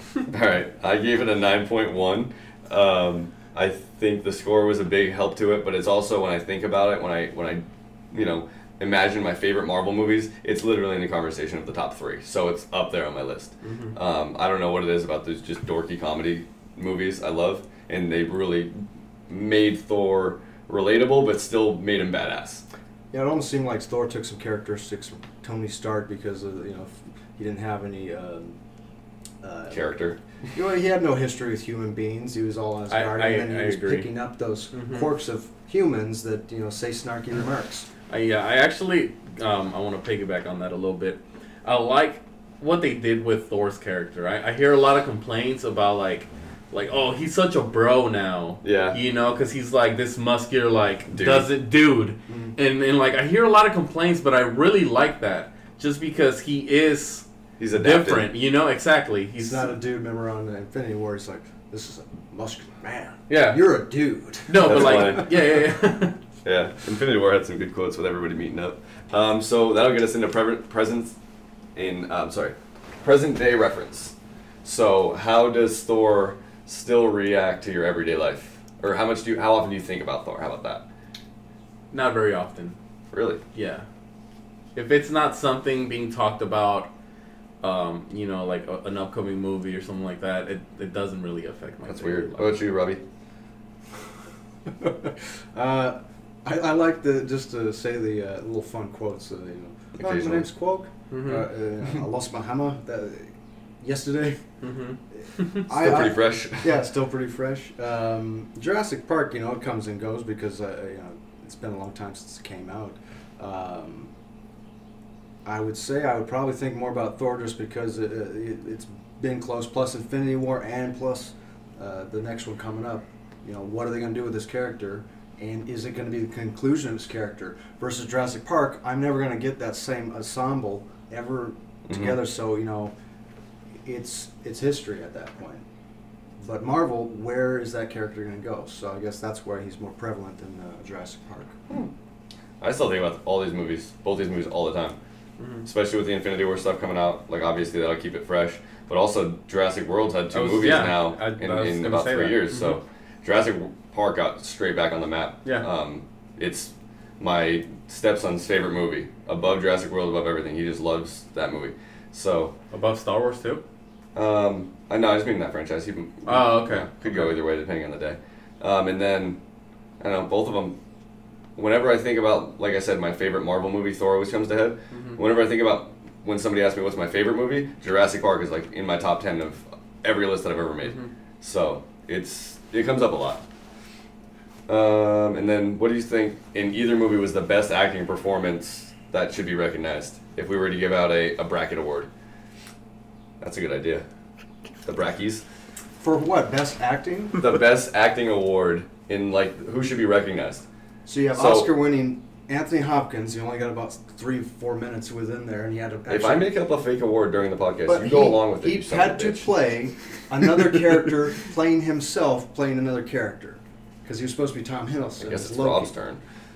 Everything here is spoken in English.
All right, I gave it a 9.1. Um, I think the score was a big help to it, but it's also when I think about it, when I when I, you know, imagine my favorite Marvel movies, it's literally in the conversation of the top three. So it's up there on my list. Um, I don't know what it is about those just dorky comedy movies I love, and they really made Thor relatable, but still made him badass. Yeah, it almost seemed like Thor took some characteristics from Tony Stark because of you know f- he didn't have any. Um, uh, Character. you know, he had no history with human beings. He was all on his I- guard, I- and then he I was agree. picking up those Mhm. quirks of humans that you know say snarky remarks. I, yeah, I actually um, I want to piggyback on that a little bit. I like what they did with Thor's character. I, I hear a lot of complaints about like, like oh he's such a bro now. Yeah. you know, because he's like this muscular like Dude. Mm-hmm. doesn't dude, and and like I hear a lot of complaints, but I really like that just because he is He's adapted. different. You know exactly. He's not a dude. Remember on Infinity War, he's like, "This is a muscular man. Yeah. you're a dude." no, but That's like why. yeah yeah yeah. Yeah, Infinity War had some good quotes with everybody meeting up. Um, so that'll get us into pre- present in um, sorry, present day reference. So how does Thor still react to your everyday life, or how much do you, how often do you think about Thor? How about that? not very often. Really? Yeah. If it's not something being talked about, um, you know, like a, an upcoming movie or something like that, it, it doesn't really affect my That's daily weird. life. What about you, Robbie? uh, I, I like the just to say the uh, little fun quotes. Uh, you know, "Hi, my Occasionally. name's Quoke. Mhm. Uh, uh, I lost my hammer that, yesterday. Mhm. I- Still I- pretty fresh. yeah, it's still pretty fresh. Um, Jurassic Park, you know, it comes and goes because uh, you know it's been a long time since it came out. Um, I would say I would probably think more about Thor just because it, it, it's been close, plus Infinity War and plus uh, the next one coming up. You know, what are they going to do with this character? And is it going to be the conclusion of this character versus Jurassic Park? I'm never going to get that same ensemble ever together. So you know, it's it's history at that point. But Marvel, where is that character going to go? So I guess that's why he's more prevalent than uh, Jurassic Park. I still think about all these movies, both these movies, all the time. Mm-hmm. Especially with the Infinity War stuff coming out, like obviously that'll keep it fresh. But also, Jurassic World's had two I was- movies yeah, now I- in, I was in gonna about say three that. Mm-hmm. years. So Jurassic Park got straight back on the map. Yeah. Um, it's my stepson's favorite movie, above Jurassic World, above everything. He just loves that movie. So Above Star Wars too. um, I know I just mean that franchise. He, Oh, okay. yeah, could go either way depending on the day. Um, and then I don't know both of them. Whenever I think about, like I said, my favorite Marvel movie, Thor always comes to head. Whenever I think about when somebody asks me what's my favorite movie, Jurassic Park is like in my top ten of every list that I've ever made. So it's it comes up a lot. Um, and then, what do you think in either movie was the best acting performance that should be recognized? If we were to give out a, a bracket award, that's a good idea. The brackies For what? Best acting? the best acting award in like who should be recognized. So you have So- Oscar-winning Anthony Hopkins. He only got about three, four minutes within there, and he had to. if I make up a fake award during the podcast, but you go he- along with it. He you son of had a to bitch. play another character, playing himself, playing another character, because he was supposed to be Tom Hiddleston. I guess as it's Loki. Rob's turn.